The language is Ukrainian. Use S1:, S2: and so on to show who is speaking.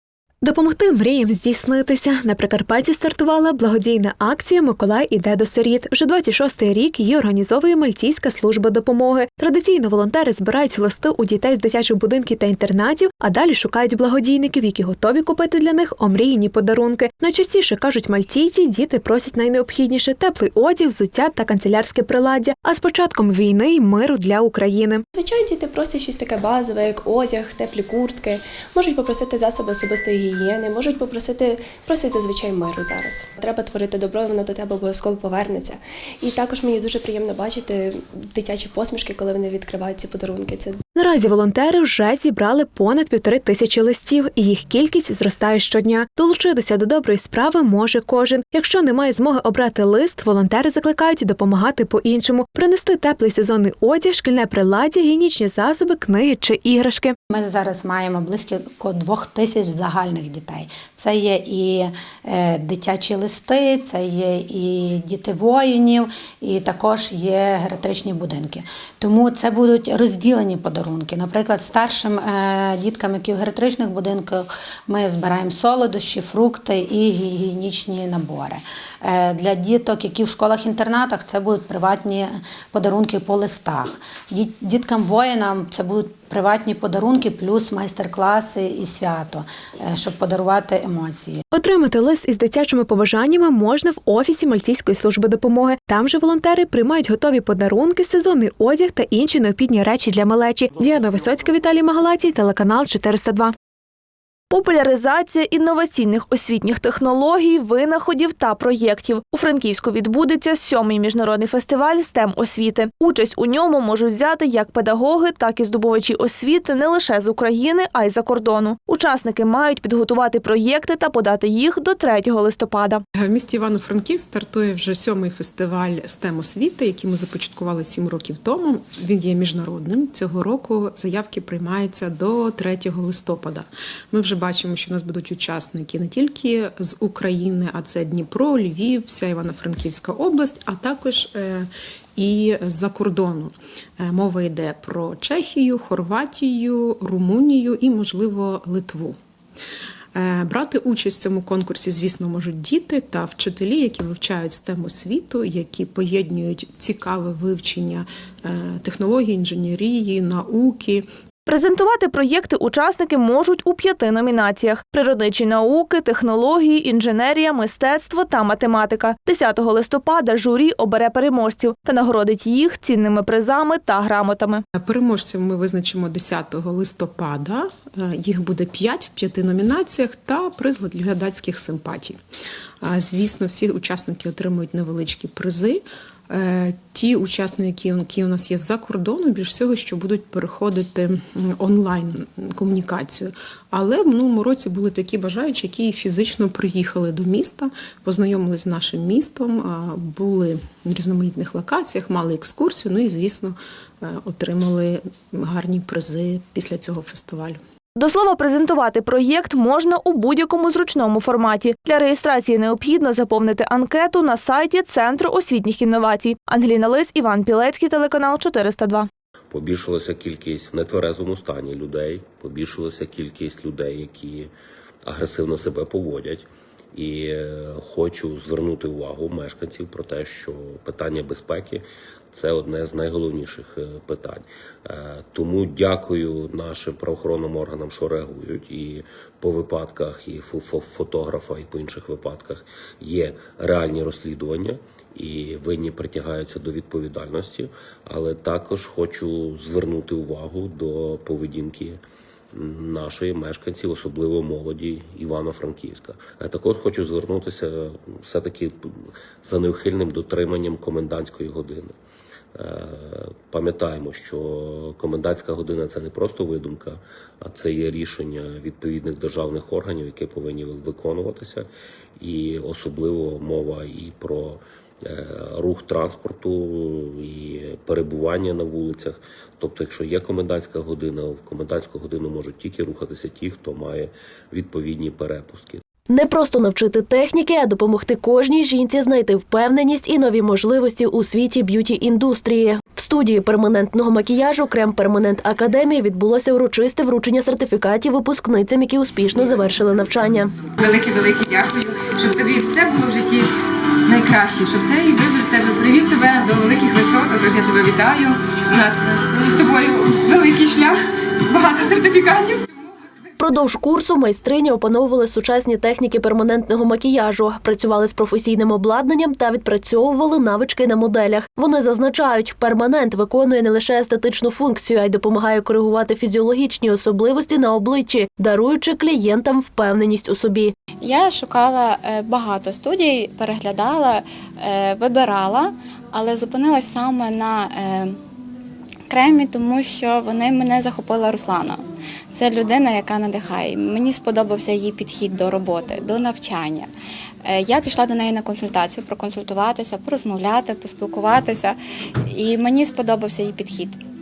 S1: Допомогти мріям здійснитися на Прикарпатті стартувала благодійна акція Миколай іде до сиріт. Вже 26-й рік її організовує Мальтійська служба допомоги. Традиційно волонтери збирають листи у дітей з дитячих будинків та інтернатів, а далі шукають благодійників, які готові купити для них омріяні подарунки. Найчастіше кажуть мальтійці, діти просять найнеобхідніше теплий одяг, взуття та канцелярське приладдя. А з початком війни й миру для України.
S2: Звичайно, діти просять щось таке базове, як одяг, теплі куртки, можуть попросити засоби особистої гігієни, можуть попросити, просять зазвичай миру зараз. Треба творити добро, воно до тебе обов'язково повернеться. І також мені дуже приємно бачити дитячі посмішки, коли вони відкривають ці подарунки. Це
S1: Наразі волонтери вже зібрали понад півтори тисячі листів, і їх кількість зростає щодня. Долучитися до доброї справи може кожен. Якщо немає змоги обрати лист, волонтери закликають допомагати по-іншому, принести теплий сезонний одяг, шкільне приладдя, гігієнічні засоби, книги чи іграшки.
S3: Ми зараз маємо близько двох тисяч загальних дітей. Це є і е, дитячі листи, це є і діти воїнів, і також є гератричні будинки. Тому це будуть розділені подарунки. Наприклад, старшим е, діткам, які в гератричних будинках, ми збираємо солодощі, фрукти і гігієнічні набори. Е, для діток, які в школах-інтернатах, це будуть приватні подарунки по листах. Діткам воїнам це будуть приватні подарунки, плюс майстер-класи і свято, е, щоб подарувати емоції.
S1: Отримати лист із дитячими побажаннями можна в офісі Мальтійської служби допомоги. Там же волонтери приймають готові подарунки, сезонний одяг та інші необхідні речі для малечі. Діана Висоцька, Віталій Магалатій, телеканал 402.
S4: Популяризація інноваційних освітніх технологій, винаходів та проєктів. У Франківську відбудеться сьомий міжнародний фестиваль STEM освіти. Участь у ньому можуть взяти як педагоги, так і здобувачі освіти не лише з України, а й за кордону. Учасники мають підготувати проєкти та подати їх до 3 листопада.
S5: В місті Івано-Франків стартує вже сьомий фестиваль STEM освіти, який ми започаткували сім років тому. Він є міжнародним. Цього року заявки приймаються до 3 листопада. Ми вже бачимо, що у нас будуть учасники не тільки з України, а це Дніпро, Львів, вся Івано-Франківська область, а також е, і з-за кордону. Е, Мова йде про Чехію, Хорватію, Румунію і, можливо, Литву. Е, Брати участь в цьому конкурсі, звісно, можуть діти та вчителі, які вивчають STEM освіту, які поєднують цікаве вивчення технологій, інженерії, науки,
S4: Презентувати проєкти учасники можуть у п'яти номінаціях: природничі науки, технології, інженерія, мистецтво та математика. 10 листопада журі обере переможців та нагородить їх цінними призами та грамотами.
S5: Переможців ми визначимо 10 листопада. Е, Їх буде 5 в п'яти номінаціях та приз глядацьких симпатій. А, Звісно, всі учасники отримують невеличкі призи. Е, Ті учасники, які у нас є за кордону, більш всього, що будуть переходити онлайн комунікацію. Але в минулому році були такі бажаючі, які фізично приїхали до міста, познайомились з нашим містом, були в різноманітних локаціях, мали екскурсію. Ну і звісно, е, отримали гарні призи після цього фестивалю.
S4: До слова, презентувати проєкт можна у будь-якому зручному форматі. Для реєстрації необхідно заповнити анкету на сайті Центру освітніх інновацій. Ангеліна Лис, Іван Пілецький, телеканал 402.
S6: Побільшилася кількість в нетверезому стані людей, побільшилася кількість людей, які агресивно себе поводять. І е, хочу звернути увагу мешканців про те, що питання безпеки це одне з найголовніших е, питань. Е, Тому дякую нашим правоохоронним органам, що реагують і по випадках, і фо- фо- фотографа, і по інших випадках є реальні розслідування, і винні притягаються до відповідальності. Але також хочу звернути увагу до поведінки нашої мешканців, особливо молоді Івано-Франківська. А також хочу звернутися все-таки за неухильним дотриманням комендантської години. Е, Пам'ятаємо, що комендантська година це не просто видумка, а це є рішення відповідних державних органів, які повинні виконуватися. І особливо мова і про рух транспорту, і перебування на вулицях. Тобто, якщо є комендантська година, в комендантську годину можуть тільки рухатися ті, хто має відповідні перепустки.
S7: Не просто навчити техніки, а допомогти кожній жінці знайти впевненість і нові можливості у світі б'юті індустрії. В студії перманентного макіяжу Крем Перманент Академії відбулося урочисте вручення сертифікатів випускницям, які успішно завершили навчання.
S8: Велике, велике дякую, щоб тобі все було в житті найкраще, щоб цей вибір тебе привів тебе до великих висот. Отож я тебе вітаю. У нас з тобою великий шлях, багато сертифікатів.
S7: Продовж курсу майстрині опановували сучасні техніки перманентного макіяжу, працювали з професійним обладнанням та відпрацьовували навички на моделях. Вони зазначають, перманент виконує не лише естетичну функцію, а й допомагає коригувати фізіологічні особливості на обличчі, даруючи клієнтам впевненість у собі.
S9: Я шукала е, багато студій, переглядала, е, вибирала, але зупинилась саме на е, кремі, тому що вони мене захопила Руслана. Це людина, яка надихає. Мені сподобався її підхід до роботи, до навчання. Е, Я пішла до неї на консультацію, проконсультуватися, порозмовляти, поспілкуватися. І мені сподобався її підхід.